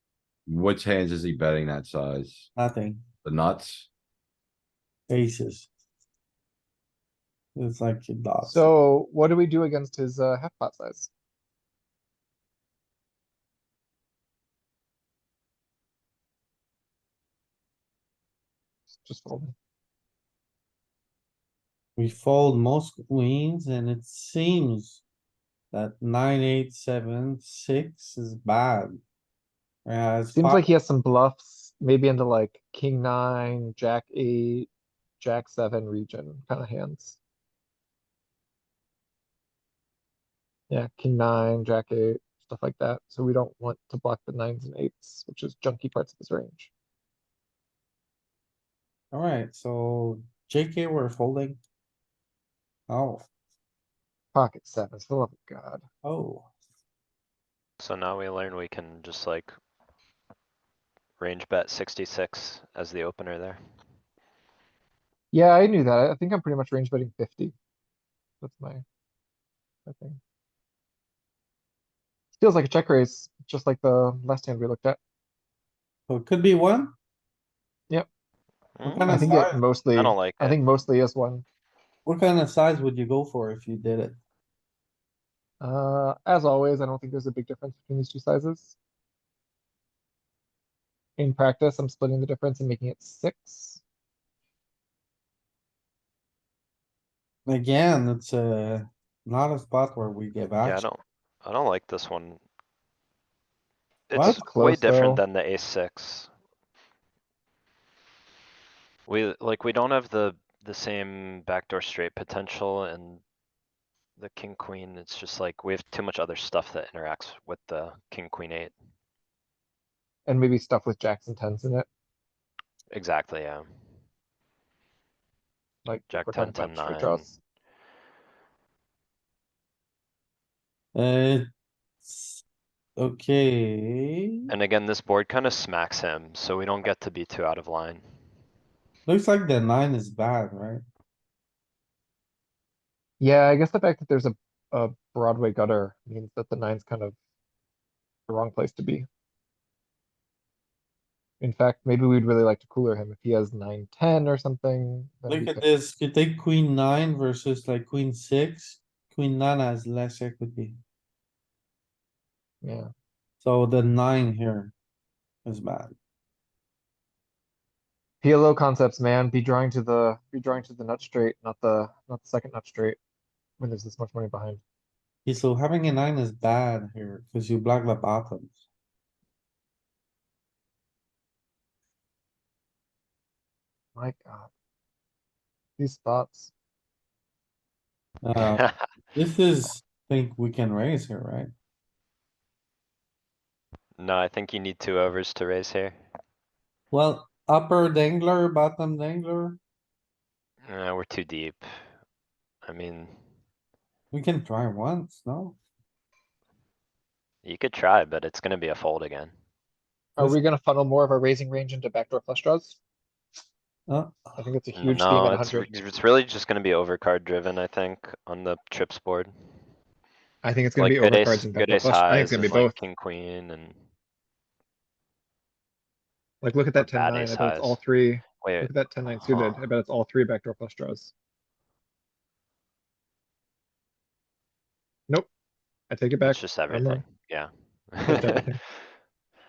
Which hands is he betting that size? nothing, The nuts? aces. It's like a dot. So what do we do against his uh half pot size? Just fold. We fold most queens and it seems that nine, eight, seven, six is bad. Whereas. Seems fi- like he has some bluffs, maybe into like king nine, jack eight, jack seven region kind of hands. Yeah, king nine, jack eight, stuff like that. So we don't want to block the nines and eights, which is junky parts of his range. Alright, so JK, we're folding. Oh, Pocket sevens, for the love of God. oh, So now we learn we can just like range bet sixty-six as the opener there. Yeah, I knew that. I think I'm pretty much range betting fifty. That's my, my thing. Feels like a check raise, just like the last hand we looked at. so it could be one? Mm, kind I of think it size? mostly, I don't like I it. think mostly is one. What kind of size would you go for if you did it? Uh, as always, I don't think there's a big difference between these two sizes. In practice, I'm splitting the difference and making it six. Again, it's a, not a spot where we give Yeah, I action. don't, I don't like this one. Well, It's it's way close, different though. than the ace six. We, like, we don't have the, the same backdoor straight potential and the king, queen, it's just like, we have too much other stuff that interacts with the king, queen, eight. And maybe stuff with jacks and tens in it, Exactly, yeah. like. Jack we're talking 10, about 10, straight 9. draws. Uh, s- okay, And again, this board kinda smacks him, so we don't get to be too out of line. looks like the nine is bad, right? Yeah, I guess the fact that there's a, a Broadway gutter means that the nine's kind of the wrong place to be. In fact, maybe we'd really like to cooler him if he has nine, ten or something. then we Look at could- this, you take queen nine versus like queen six, queen nine has less equity, Yeah, so the nine here is bad. PLO concepts, man, be drawing to the, be drawing to the nut straight, not the, not the second nut straight. When there's this much money behind. Okay, So having a nine is bad here, cause you block the bottoms. My god. These spots. Um, Uh, this is, think we can raise here, right? No, I think you need two overs to raise here. Well, upper dangler, bottom dangler, Uh, we're too deep. I mean, we can try once, no? you could try, but it's gonna be a fold again. Are This- we gonna funnel more of our raising range into backdoor flush draws? Uh, I think it's a huge theme Oh, No, at it's, hundred. it's really just gonna be overcard driven, I think, on the trips board. I think it's gonna Like be good ace, overcards and good backdoor ace flush. I think it's highs gonna be and both. like king, queen and, Like, look at that ten bad nine, I ace bet it's all highs. three, look wait, at that ten nine suited, Huh. I bet it's all three backdoor flush draws. Nope, I take it back, it's just I'm wrong. everything, yeah. Just everything.